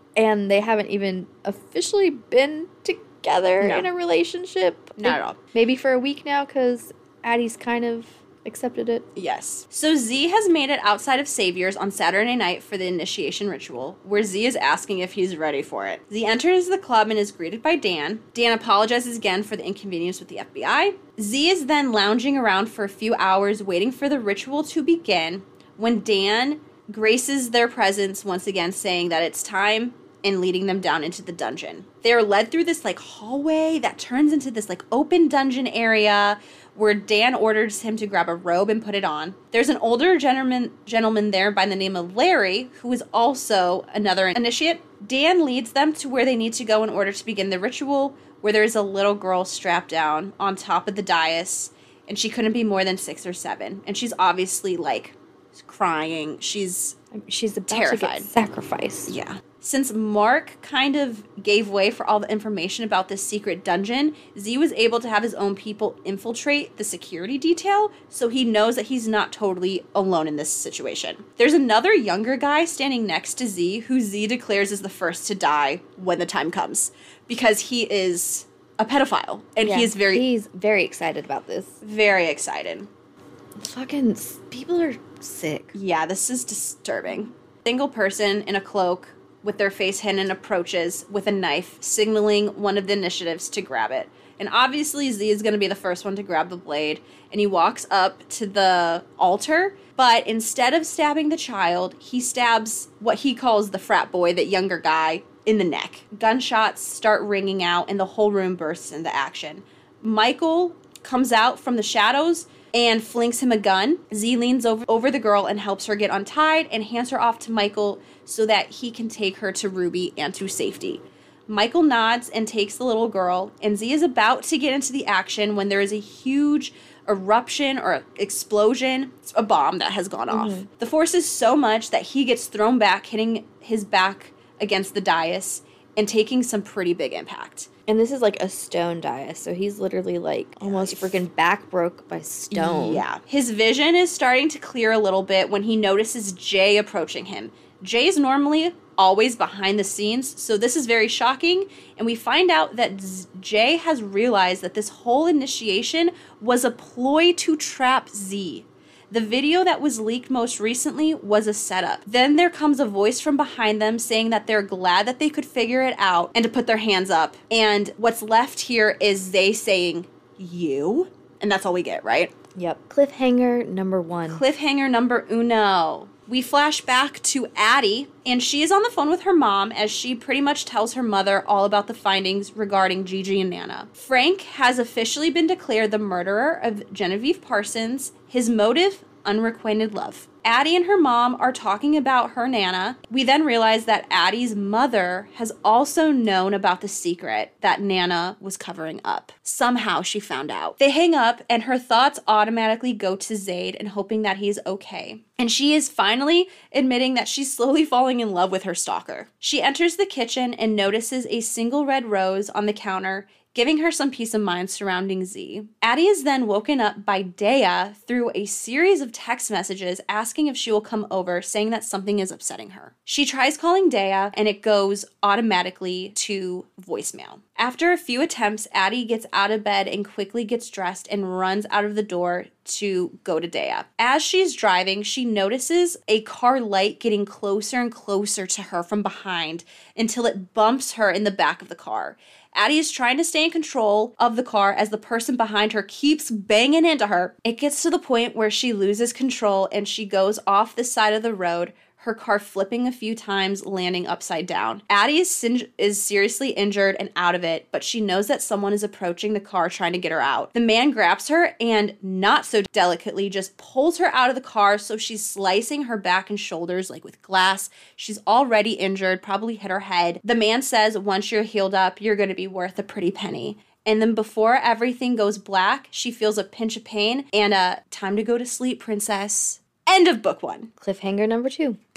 And they haven't even officially been together No. in a relationship. Not at all. Maybe for a week now, because Addie's kind of accepted it. Yes. So Z has made it outside of Savior's on Saturday night for the initiation ritual, where Z is asking if he's ready for it. Z enters the club and is greeted by Dan. Dan apologizes again for the inconvenience with the FBI. Z is then lounging around for a few hours waiting for the ritual to begin when Dan graces their presence once again, saying that it's time and leading them down into the dungeon. They are led through this like hallway that turns into this like open dungeon area where Dan orders him to grab a robe and put it on. There's an older gentleman gentleman there by the name of Larry who is also another initiate. Dan leads them to where they need to go in order to begin the ritual where there's a little girl strapped down on top of the dais and she couldn't be more than 6 or 7 and she's obviously like crying. She's She's about to Terrified. get sacrificed. yeah. Since Mark kind of gave way for all the information about this secret dungeon, Z was able to have his own people infiltrate the security detail, so he knows that he's not totally alone in this situation. There's another younger guy standing next to Z who Z declares is the first to die when the time comes because he is a pedophile and Yeah, he is very He's very excited about this. very excited. Fucking people are sick. Yeah, this is disturbing. Single person in a cloak with their face hidden approaches with a knife, signaling one of the initiatives to grab it. And obviously, Z is going to be the first one to grab the blade. And he walks up to the altar, but instead of stabbing the child, he stabs what he calls the frat boy, that younger guy, in the neck. Gunshots start ringing out, and the whole room bursts into action. Michael comes out from the shadows and flings him a gun. Z leans over, over the girl and helps her get untied and hands her off to Michael so that he can take her to Ruby and to safety. Michael nods and takes the little girl, and Z is about to get into the action when there is a huge eruption or explosion, it's a bomb that has gone off. Mm-hmm. The force is so much that he gets thrown back, hitting his back against the dais and taking some pretty big impact. And this is like a stone dais, so he's literally like almost freaking back broke by stone. Yeah. His vision is starting to clear a little bit when he notices Jay approaching him. Jay is normally always behind the scenes, so this is very shocking. And we find out that Jay has realized that this whole initiation was a ploy to trap Z. The video that was leaked most recently was a setup. Then there comes a voice from behind them saying that they're glad that they could figure it out and to put their hands up. And what's left here is they saying, You? And that's all we get, right? Yep. Cliffhanger number one. Cliffhanger number uno. We flash back to Addie, and she is on the phone with her mom as she pretty much tells her mother all about the findings regarding Gigi and Nana. Frank has officially been declared the murderer of Genevieve Parsons. His motive? Unrequited love. Addie and her mom are talking about her Nana. We then realize that Addie's mother has also known about the secret that Nana was covering up. Somehow she found out. They hang up, and her thoughts automatically go to Zade and hoping that he's okay. And she is finally admitting that she's slowly falling in love with her stalker. She enters the kitchen and notices a single red rose on the counter giving her some peace of mind surrounding Z. Addie is then woken up by Dea through a series of text messages asking if she will come over, saying that something is upsetting her. She tries calling Dea and it goes automatically to voicemail. After a few attempts, Addie gets out of bed and quickly gets dressed and runs out of the door to go to Dea. As she's driving, she notices a car light getting closer and closer to her from behind until it bumps her in the back of the car. Addie is trying to stay in control of the car as the person behind her keeps banging into her. It gets to the point where she loses control and she goes off the side of the road, her car flipping a few times, landing upside down. Addie is, sin- is seriously injured and out of it, but she knows that someone is approaching the car trying to get her out. The man grabs her and, not so delicately, just pulls her out of the car so she's slicing her back and shoulders like with glass. She's already injured, probably hit her head. The man says, Once you're healed up, you're to be worth a pretty penny. And then before everything goes black, she feels a pinch of pain and a time to go to sleep, princess. End of book one. Cliffhanger number two.